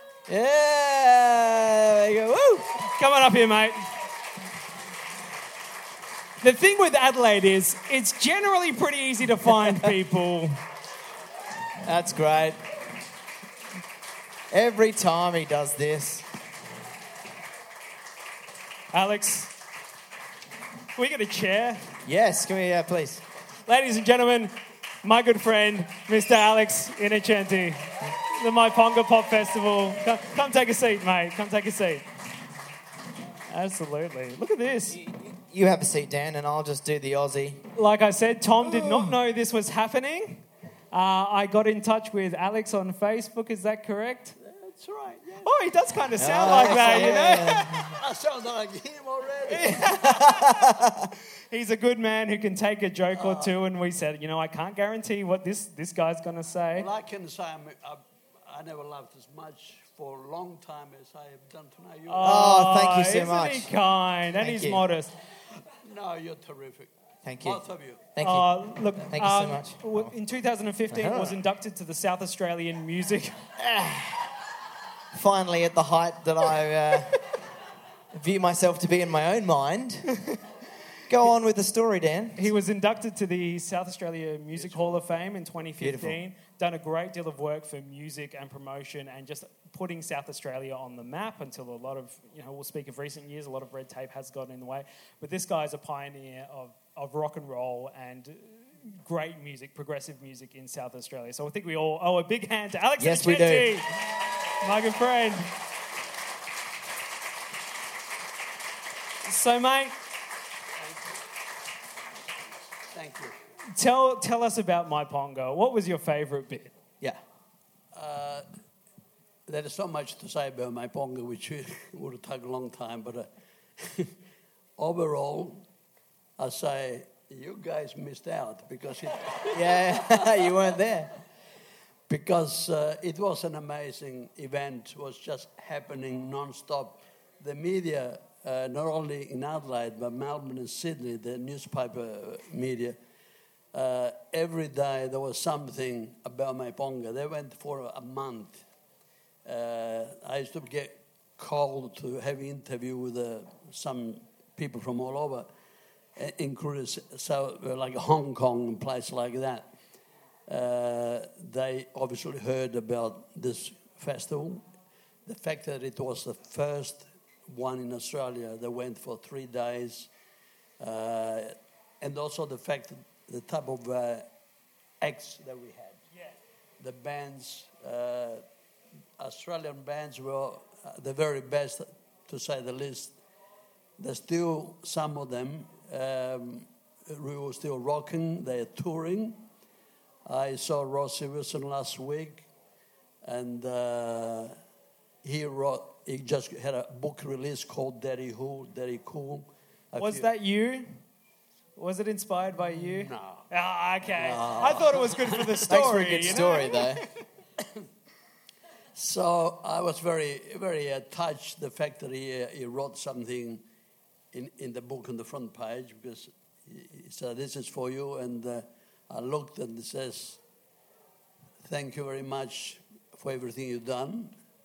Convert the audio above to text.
Yeah! There you go. Woo! come on up here, mate." The thing with Adelaide is it's generally pretty easy to find people. That's great. Every time he does this, Alex, we get a chair. yes, can we, uh, please? Ladies and gentlemen, my good friend, Mr. Alex Innocenti, the Myponga Pop Festival. Come, come take a seat, mate. Come take a seat. Absolutely. Look at this. You have a seat, Dan, and I'll just do the Aussie. Like I said, Tom did not know this was happening. Uh, I got in touch with Alex on Facebook. Is that correct? That's right. Oh, he does kind of sound like that, you know? I sound like him already. He's a good man who can take a joke or two, and we said, you know, I can't guarantee what this, this guy's going to say. well, I can say I'm, I, I never laughed as much for a long time as I have done tonight. You, Oh, thank you so Isn't much. he kind? And Thank he's you. modest. no, you're terrific. Thank you. Both of you. Thank you. Uh, look, Thank you so um, much. w- In 2015, Uh-huh. was inducted to the South Australian Music. Finally, at the height that I uh, view myself to be in my own mind. Go on with the story, Dan. He was inducted to the South Australia Music Hall of Fame in 2015. Beautiful. Done a great deal of work for music and promotion, and just putting South Australia on the map. Until a lot of you know, we'll speak of recent years. A lot of red tape has gotten in the way, but this guy is a pioneer of of rock and roll and. uh, Great music, progressive music in South Australia. So I think we all owe a big hand to Alex Yes, we do. Innocenzi, my good friend. So, mate, Thank you. Tell tell us about my pongo. What was your favourite bit? Yeah. There is so much to say about my ponga, which would take a long time, but uh, overall, I say you guys missed out because it. Yeah, you weren't there. because uh, it was an amazing event was just happening non-stop the media uh, not only in adelaide but melbourne and sydney the newspaper media uh, every day there was something about my ponga they went for a month uh, i used to get called to have interview with uh, some people from all over uh, including s- so, uh, like hong kong and places like that uh, they obviously heard about this festival. The fact that it was the first one in Australia, they went for three days, uh, and also the fact that the type of uh, acts that we had. The bands, uh, Australian bands were uh, the very best, to say the least. There's still some of them um, who are still rocking, they're touring. I saw Rossi Wilson last week, and uh, he wrote. He just had a book release called "Daddy Who, Daddy Cool." A Was few- that you? Was it inspired by you? No. Ah, okay. I thought it was good for the story. Thanks for a good you know? story, though. So I was very, very uh, touched the fact that he, uh, he wrote something in, in the book on the front page because he he said, This is for you. And uh, I looked and it says, Thank you very much for everything you've done,